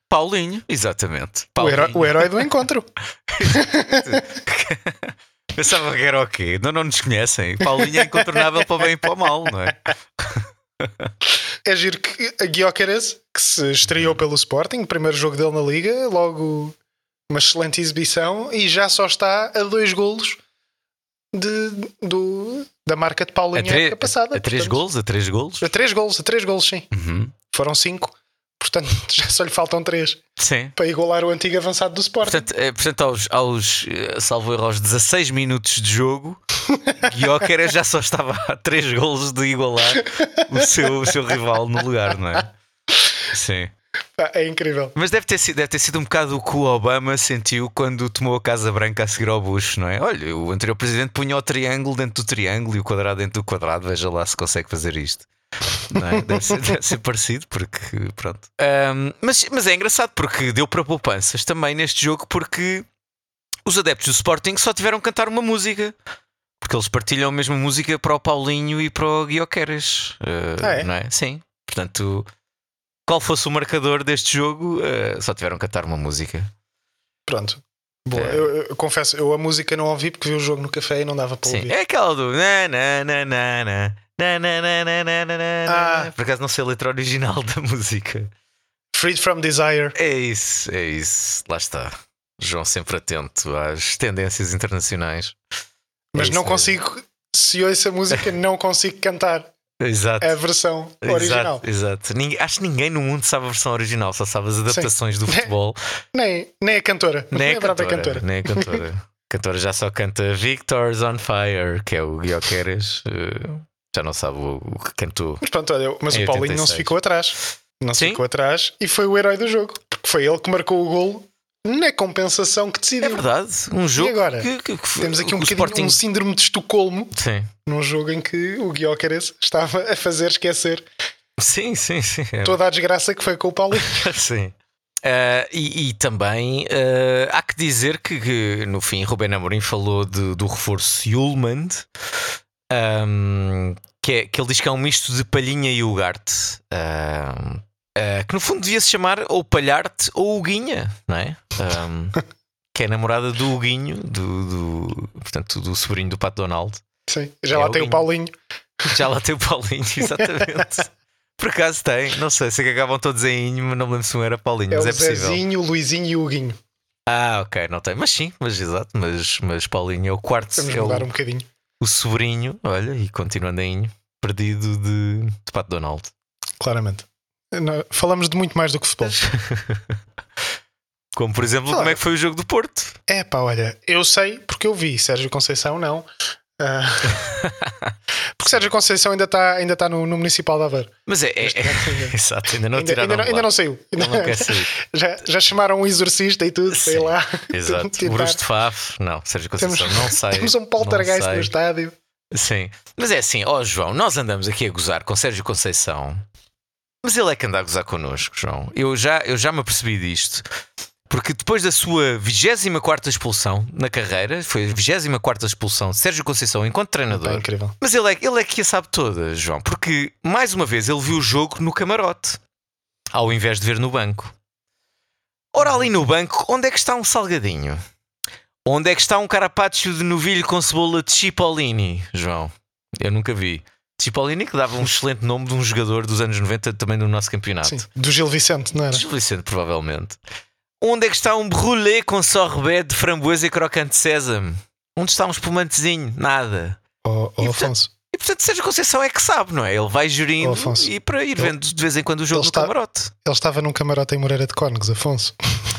Paulinho, exatamente. O, Paulinho. herói, o herói do encontro. Pensava que era o quê? Não, não nos conhecem. Paulinho é incontornável para o bem e para o mal, não é? É giro que a Guiocares, que se estreou pelo Sporting, primeiro jogo dele na Liga, logo uma excelente exibição e já só está a dois golos de, do, da marca de Paulinho três- época passada. a três portanto. golos, a três golos. A três golos, a três golos, sim. Uhum. Foram cinco, portanto já só lhe faltam três Sim. para igualar o antigo avançado do Sporting. Portanto, é, portanto aos, aos, eh, salvo erro, aos 16 minutos de jogo, Guioquera já só estava a três golos de igualar o seu, o seu rival no lugar, não é? Sim. Pá, é incrível. Mas deve ter, sido, deve ter sido um bocado o que o Obama sentiu quando tomou a Casa Branca a seguir ao Bush, não é? Olha, o anterior presidente punha o triângulo dentro do triângulo e o quadrado dentro do quadrado, veja lá se consegue fazer isto. Não é? deve, ser, deve ser parecido, porque pronto. Ahm, mas, mas é engraçado porque deu para poupanças também neste jogo, porque os adeptos do Sporting só tiveram que cantar uma música. Porque eles partilham a mesma música para o Paulinho e para o Guioqueres. eh, Ah, é? Não é? Sim. Portanto, qual fosse o marcador deste jogo, eh, só tiveram que cantar uma música. Pronto. Boa. É. Eu, eu confesso, eu a música não ouvi porque vi o jogo no café e não dava para Sim. ouvir. É aquela do. Na, na, na, na, na. Na, na, na, na, na, na, na, na. Ah. Por acaso não sei a letra original da música. Freed from Desire. É isso, é isso. Lá está. João sempre atento às tendências internacionais. É Mas isso não mesmo. consigo, se ouço a música, não consigo cantar Exato. a versão É original. Exato, exato. Ninguém- acho que ninguém no mundo sabe a versão original, só sabe as adaptações do futebol. Nem, nem a cantora. Nem a própria cantora. Nem a cantora. A cantora já só canta Victor's on Fire, que é o Guioqueras. eh, Já não sabe o, o que cantou. Mas pronto, olha, mas Em o Paulinho não se 86. ficou atrás. Não se Sim. ficou atrás e foi o herói do jogo. Porque foi ele que marcou o golo na compensação que É decidiu. verdade. Um jogo agora? que, que- que- Temos aqui um o bocadinho Sporting... um síndrome de Estocolmo Sim. num jogo em que o Guiocares estava a fazer esquecer Sim, sim, sim. é toda a desgraça que foi com o Paulinho. Sim. Ah, e, e também ah, há que dizer que, que, no fim Rubén Amorim falou de- do reforço Yulmand, ahm, que, é- que ele diz que é um misto de palhinha e Ugarte, ahm, ah, que no fundo devia-se chamar ou Palharte ou Huguinha, não é? Ahm, que é a namorada do Huguinho, do, do- portanto, do sobrinho do Pato Donald. Sim, já É lá o tem o Guinho. Paulinho. Já lá tem o Paulinho, exatamente. Por acaso tem, não sei, sei que acabam todos em Inho, mas não me lembro se um era Paulinho, É o mas é possível. Zezinho, o Luizinho e o Huguinho. Ah, ok, não tem. Mas sim, mas exato, mas, mas Paulinho é o quarto, Vamos é mudar o, um bocadinho. o sobrinho, olha, e continuando em perdido de, de Pato Donald. Claramente. Não, falamos de muito mais do que futebol. Como por exemplo, Claro. como é que foi o jogo do Porto? É pá, olha, eu sei porque eu vi, Sérgio Conceição não. Ah. porque Sérgio Conceição ainda está ainda tá no, no Municipal de Aveiro. Mas é, é- exato, ainda não Ainda, tiraram ainda não, de ainda lá. não saiu. Ele não quer sair. já, já chamaram um exorcista e tudo, sei Sim. lá. Exato. O Tentar. Bruce de Faf, não, Sérgio Conceição, Temos- não sai. Temos um não poltergeist sai. no estádio. Sim. Mas é assim, ó João, nós andamos aqui a gozar com Sérgio Conceição, mas ele é que anda a gozar connosco, João. Eu já, eu já me apercebi disto. Porque depois da sua 24 expulsão na carreira, foi a 24 expulsão de Sérgio Conceição enquanto Pá, treinador. incrível. Mas ele é, ele é que a sabe toda, João, porque mais uma vez ele viu o jogo no camarote, ao invés de ver no banco. Ora, ali no banco, onde é que está um salgadinho? Onde é que está um carapaccio de novilho com cebola de Cipollini, João? Eu nunca vi. Cipollini que dava um excelente nome de um jogador dos anos 90 também do nosso campeonato. Sim, do Gil Vicente, não era? Gil Vicente, provavelmente. Onde é que está um brulé com sorbet de framboesa e crocante de sésamo? Onde está um espumantezinho? Nada. Ó ó, E, Oh, Afonso. E portanto, Sérgio Conceição é que sabe, não é? Ele vai gerindo Oh, Afonso, e para ir ele- vendo de vez em quando o jogo ele no está- camarote. Ele estava num camarote em Moreira de Cónegos, Afonso.